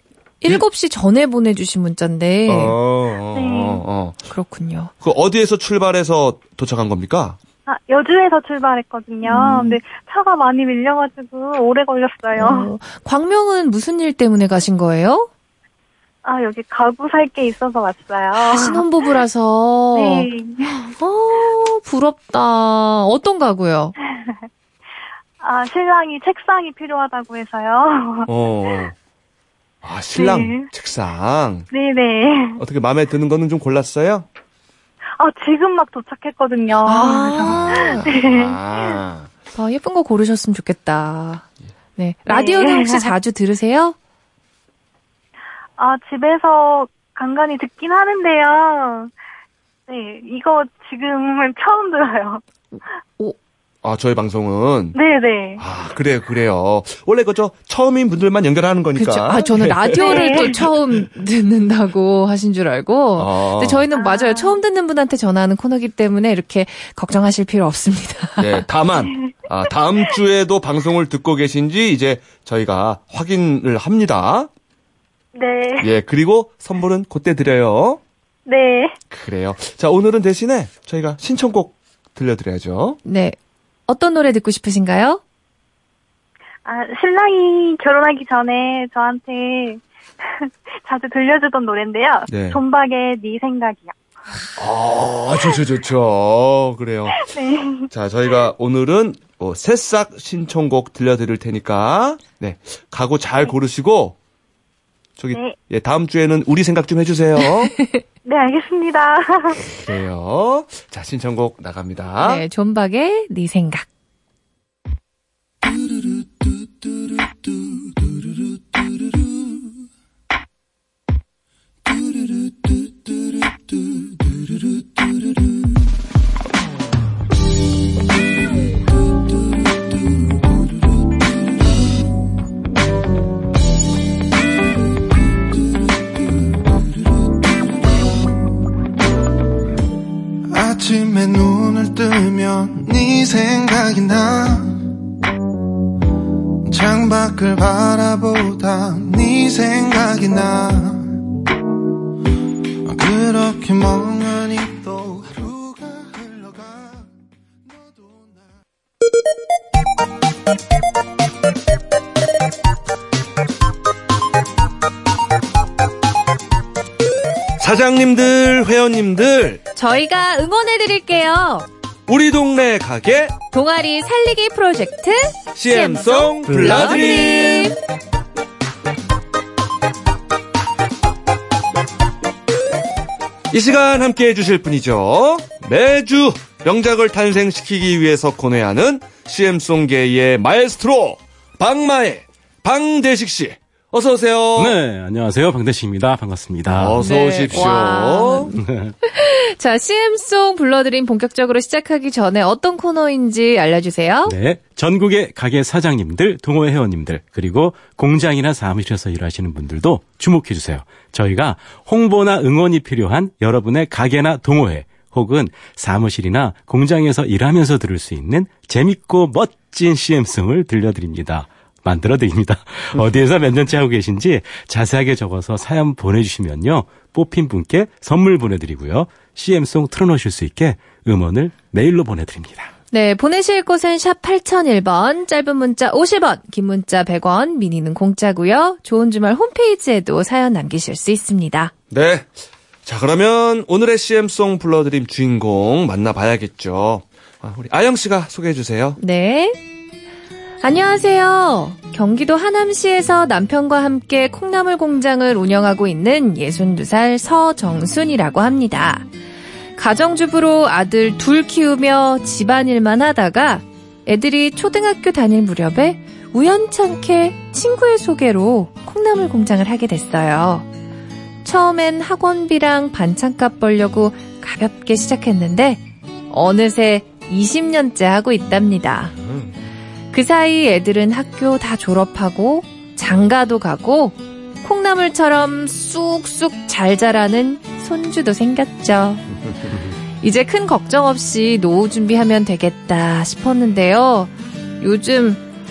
7시 전에 보내주신 문자인데, 어, 어, 네. 어, 어. 그렇군요. 그 어디에서 출발해서 도착한 겁니까? 아, 여주에서 출발했거든요. 근데 차가 많이 밀려가지고 오래 걸렸어요. 어, 광명은 무슨 일 때문에 가신 거예요? 아, 여기 가구 살 게 있어서 왔어요. 아, 신혼부부라서. 네. 어, 부럽다. 어떤 가구요? 아, 신랑이 책상이 필요하다고 해서요. 어. 아, 신랑 네. 책상. 네네. 어떻게 마음에 드는 거는 좀 골랐어요? 아, 지금 막 도착했거든요. 아, 아. 아, 예쁜 거 고르셨으면 좋겠다. 네. 라디오는 혹시 자주 들으세요? 아, 집에서 간간히 듣긴 하는데요. 네, 이거 지금은 처음 들어요. 아, 저희 방송은. 네네. 아, 그래요, 그래요. 원래 그저 처음인 분들만 연결하는 거니까. 그렇죠. 아, 저는 라디오를 네. 또 처음 듣는다고 하신 줄 알고. 어, 근데 저희는 아. 맞아요. 처음 듣는 분한테 전화하는 코너기 때문에 이렇게 걱정하실 필요 없습니다. 네, 다만, 아, 다음 주에도 방송을 듣고 계신지 이제 저희가 확인을 합니다. 네. 예, 그리고 선물은 그때 드려요. 네. 그래요. 자, 오늘은 대신에 저희가 신청곡 들려드려야죠. 네. 어떤 노래 듣고 싶으신가요? 아, 신랑이 결혼하기 전에 저한테 자주 들려주던 노래인데요. 네. 존박의 네 생각이요. 아, 좋죠, 좋죠. 그래요. 네. 자, 저희가 오늘은 어, 새싹 신청곡 들려드릴 테니까, 네. 가고 잘 고르시고, 저기, 네. 예, 다음 주에는 우리 생각 좀 해주세요. 네, 알겠습니다. 그래요. 자, 신청곡 나갑니다. 네, 존박의 네 생각. 아침에 눈을 뜨면 네 생각이 나 창밖을 바라보다 네 생각이 나 그렇게 멍하니 또 하루가 흘러가 너도 나 사장님들, 회원님들, 저희가 응원해드릴게요. 우리 동네 가게 동아리 살리기 프로젝트 CM송 블라드림. 이 시간 함께 해주실 분이죠. 매주 명작을 탄생시키기 위해서 고뇌하는 CM송계의 마에스트로 박마의 방대식 씨 어서 오세요. 네, 안녕하세요. 방대식입니다. 반갑습니다. 어서 네. 오십시오. 와. 네. 자, CM송 불러드림 본격적으로 시작하기 전에 어떤 코너인지 알려주세요. 네, 전국의 가게 사장님들, 동호회 회원님들, 그리고 공장이나 사무실에서 일하시는 분들도 주목해 주세요. 저희가 홍보나 응원이 필요한 여러분의 가게나 동호회 혹은 사무실이나 공장에서 일하면서 들을 수 있는 재밌고 멋진 CM송을 들려드립니다. 만들어드립니다. 어디에서 몇 년째 하고 계신지 자세하게 적어서 사연 보내주시면요. 뽑힌 분께 선물 보내드리고요. CM송 틀어놓으실 수 있게 음원을 메일로 보내드립니다. 네, 보내실 곳은 샵 8001번, 짧은 문자 50원, 긴 문자 100원, 미니는 공짜고요. 좋은 주말 홈페이지에도 사연 남기실 수 있습니다. 네. 자, 그러면 오늘의 CM송 불러드림 주인공 만나봐야겠죠. 아, 우리 아영 씨가 소개해 주세요. 네. 안녕하세요. 경기도 하남시에서 남편과 함께 콩나물 공장을 운영하고 있는 62살 서정순이라고 합니다. 가정주부로 아들 둘 키우며 집안일만 하다가 애들이 초등학교 다닐 무렵에 우연찮게 친구의 소개로 콩나물 공장을 하게 됐어요. 처음엔 학원비랑 반찬값 벌려고 가볍게 시작했는데 어느새 20년째 하고 있답니다. 음. 그 사이 애들은 학교 다 졸업하고 장가도 가고 콩나물처럼 쑥쑥 잘 자라는 손주도 생겼죠. 이제 큰 걱정 없이 노후 준비하면 되겠다 싶었는데요. 요즘